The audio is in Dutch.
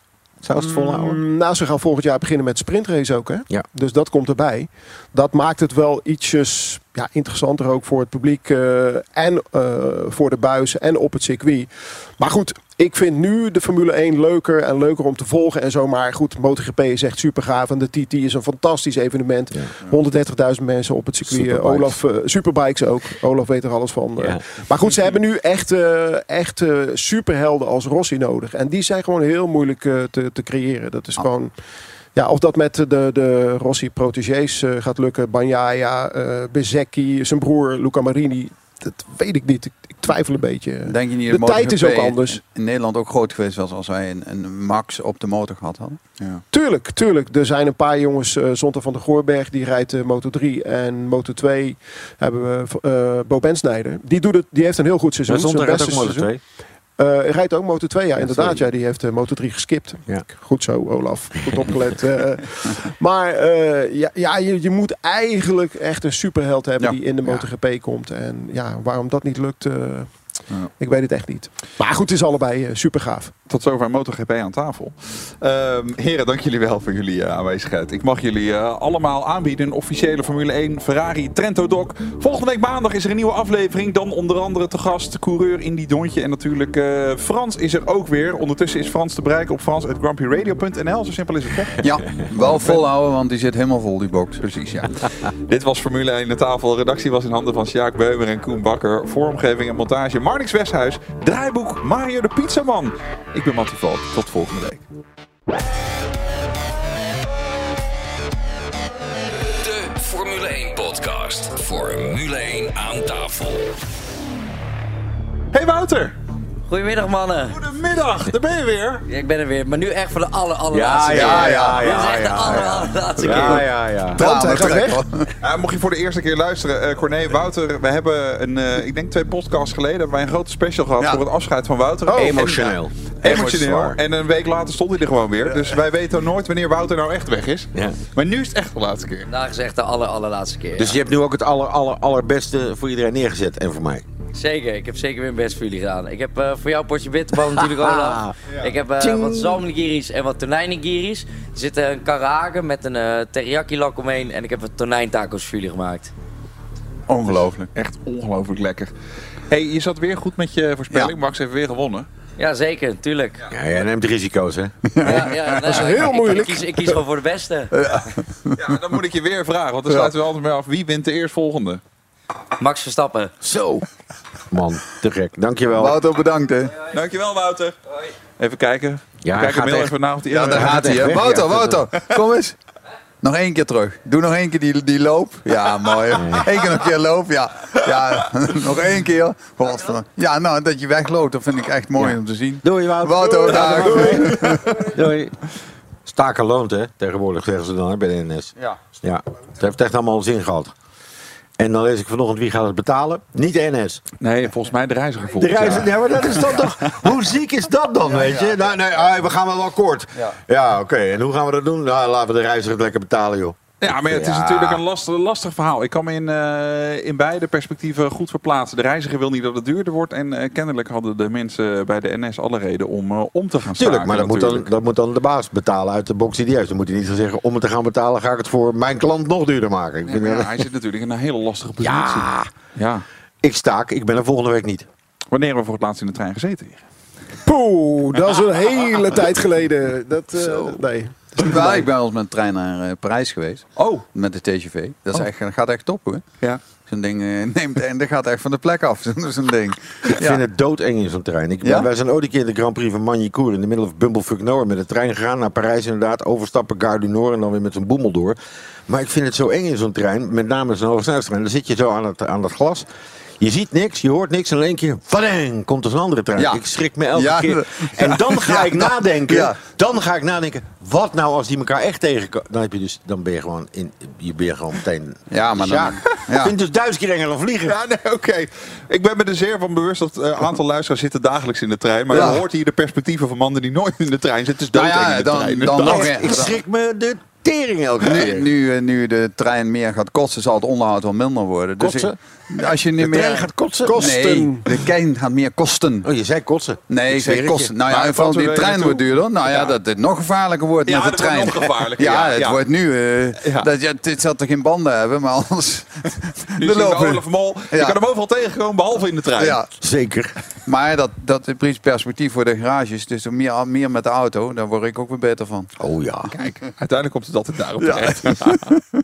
Zou het volhouden? Mm, Nou, ze gaan volgend jaar beginnen met sprintrace ook. Hè? Ja. Dus dat komt erbij. Dat maakt het wel ietsjes ja, interessanter ook voor het publiek. eh, en eh, voor de buis en op het circuit. Maar goed, ik vind nu de Formule 1 leuker en leuker om te volgen en zo. Maar goed, MotoGP is echt super gaaf. En de TT is een fantastisch evenement. 130.000 mensen op het circuit. Superbikes. Olaf, eh, superbikes ook. Olaf weet er alles van. eh. Ja. Maar goed, ze hebben nu echt, eh, echt superhelden als Rossi nodig. En die zijn gewoon heel moeilijk te, te creëren. Dat is gewoon... Ja, of dat met de, de Rossi-protégés gaat lukken. Banjaya, eh Bezecchi, zijn broer Luca Marini. Dat weet ik niet. Ik twijfel een beetje. Denk je niet de dat tijd is ook anders. In Nederland ook groot geweest was als wij een, een Max op de motor gehad hadden. Ja. Tuurlijk, tuurlijk. Er zijn een paar jongens. eh Zonte van de Goorberg, die rijdt eh, Moto 3. En Moto 2 hebben we eh Bo Bensnijder. Die, doet het, die heeft een heel goed seizoen. Zijn rijdt ook Moto seizoen. 2. Eh, hij rijdt ook Moto 2, ja, inderdaad. Ja, die heeft eh, Moto 3 geskipt. Ja. Goed zo, Olaf. Goed opgelet. Eh, maar eh, ja, ja je, je moet eigenlijk echt een superheld hebben Ja. die in de. MotoGP komt. En ja, waarom dat niet lukt, eh, Ja. ik weet het echt niet. Maar goed, het is allebei eh, super gaaf. Tot zover MotoGP aan tafel. Ehm, heren, dank jullie wel voor jullie eh, aanwezigheid. Ik mag jullie eh, allemaal aanbieden een officiële Formule 1 Ferrari Trento Doc. Volgende week maandag is er een nieuwe aflevering. Dan onder andere te gast coureur in die Dontje. En natuurlijk eh, Frans is er ook weer. Ondertussen is Frans te bereiken op frans.grandprixradio.nl. Zo simpel is het, hè? ja, wel volhouden, want die zit helemaal vol, die box. Precies, ja. Dit was Formule 1 de tafel. Redactie was in handen van Sjaak Beumer en Koen Bakker. Vormgeving en montage Marnix Westhuis. Draaiboek Mario de Pizzaman. Ik ben Mattie Valk. Tot volgende week. De Formule 1 podcast. Formule 1 aan tafel. Hey Wouter! Goedemiddag mannen. Goedemiddag, daar ben je weer. Ja, ik ben er weer, maar nu echt voor de aller, allerlaatste Ja, ja, keer. ja, Dit is ja, echt de ja, aller, ja. allerlaatste Ja, keer. ja, ja. Want hij gaat weg. Ja, mocht je voor de eerste keer luisteren, eh Corné, Wouter, we hebben een, eh, ik denk twee podcasts geleden, hebben wij een grote special gehad Ja. voor het afscheid van Wouter. Oh, En- emotioneel. Emotioneel. En een week later stond hij er gewoon weer. Dus wij weten nooit wanneer Wouter nou echt weg is. Ja. Maar nu is het echt de laatste keer. Vandaag is echt de aller, allerlaatste keer. Dus ja. je hebt nu ook het aller, aller, allerbeste voor iedereen neergezet. En voor mij. Zeker, ik heb zeker weer mijn best voor jullie gedaan. Ik heb eh, voor jou een potje bitterbal natuurlijk Olaf. Ik heb eh, wat zalmnigiris en wat tonijnigiris. Er zit eh, een karage met een eh, teriyaki lak omheen. En ik heb wat tonijntaco's voor jullie gemaakt. Ongelooflijk. Echt ongelooflijk lekker. hey, je zat weer goed met je voorspelling. Max heeft weer gewonnen. Ja, zeker, tuurlijk. Ja, jij neemt risico's, hè? Ja, ja, Dat is heel ik- moeilijk. Ik, kies, ik kies gewoon voor de beste. Ja, dan moet ik je weer vragen. Want dan sluiten we altijd mee af. Wie wint de eerstvolgende? Max Verstappen. Zo. Man, te gek. Dankjewel. Wouter, bedankt hè. Dankjewel Wouter. Even kijken. Ja, We kijken echt. even na of die Ja, daar gaat hij Wouter. Wouter, kom eens. Nog één keer terug. Doe nog één keer die, die loop. Ja, mooi. Eén keer nog een keer loop. Ja, ja nog één keer. Godverdomme. Ja, nou, dat je wegloopt, dat vind ik echt mooi om te zien. Doei, Wouter. Wouter, dag. Doei. Staken loont, hè? Tegenwoordig zeggen ze dan hè, bij de NS. Ja. Ja, het heeft echt allemaal zin gehad. En dan lees ik vanochtend wie gaat het betalen? Niet de NS. Nee, volgens mij de reiziger De jaar. ja, maar dat is dan toch... Hoe ziek is dat dan, weet je? Nou, nee, ah, we gaan wel. Ja. Ja, oké. En hoe gaan we dat doen? Nou, laten we de reiziger het lekker betalen, joh. Ja, maar het is Ja. natuurlijk een lastig, lastig verhaal. Ik kan me in, eh, in beide perspectieven goed verplaatsen. De reiziger wil niet dat het duurder wordt. En eh, kennelijk hadden de mensen bij de NS alle reden om eh, om te gaan staken. Tuurlijk, maar dat moet, dan, dat moet dan de baas betalen uit de box die die heeft. Dan moet hij niet gaan zeggen, om het te gaan betalen ga ik het voor mijn klant nog duurder maken. Ik, ja, dat- hij zit natuurlijk in een hele lastige positie. ja, Ja. ik staak. Ik ben er volgende week niet. Wanneer hebben we voor het laatst in de trein gezeten hier? Poeh, dat is een hele tijd geleden. Dat, eh, nee. Ja, ik ben wel eens met een trein naar eh, Parijs geweest. Oh. Met de TGV. Dat, is echt, dat gaat echt top hoor. Ja. Zo'n ding eh, neemt, en dat gaat echt van de plek af. Zo'n ding. Ik vind het doodeng in zo'n trein. Ik, Ja? Wij zijn ooit een keer in de Grand Prix van Magny-Cours in de middle of Bumblefuck Nowhere met de trein gegaan naar Parijs inderdaad. Overstappen Gare du Nord en dan weer met zo'n boemel door. Maar ik vind het zo eng in zo'n trein, met name zo'n hogesnelheidstrein. Dan zit je zo aan het, aan dat glas. Je ziet niks, je hoort niks en in één keer, vadeng, komt er zo'n andere trein. Ja. Ik schrik me elke Ja, keer. En dan ga ik nadenken, dan ga ik nadenken, wat nou als die elkaar echt tegenkomen? Dan, heb je dus, dan ben je gewoon, in, je ben je gewoon meteen Ja, maar dan-. Ik vind het dus duizend keer enger dan vliegen. Ja, nee, oké. Ik ben me er zeer van bewust dat eh, een aantal luisteraars zitten dagelijks in de trein. Maar je hoort hier de perspectieven van mannen die nooit in de trein zitten. Is Nou in de dan- trein. dan Echt, een- ik schrik me de tering elke keer. Nu, nu, eh, nu de trein meer gaat kotsen, zal het onderhoud wel minder worden. Dus ik- als je niet De meer... trein gaat kotsen? Kosten. Nee, de trein gaat meer kosten. Oh, je zei kotsen. Nee, ik het kosten. Nou ja, vooral die trein wordt duurder. Nou ja, Ja. dat het nog gevaarlijker wordt Ja, met de trein. nog gevaarlijker, Ja, het ja. wordt nu... eh, Ja. dat, ja, dit zal toch geen banden hebben, maar anders... Nu lopen. Olaf Mol. Je kan hem overal tegenkomen, behalve in de trein. Ja, Zeker. maar dat, dat is perspectief voor de garages. Dus meer, meer met de auto, daar word ik ook weer beter van. Oh ja. Kijk, uiteindelijk komt het altijd daarop terecht.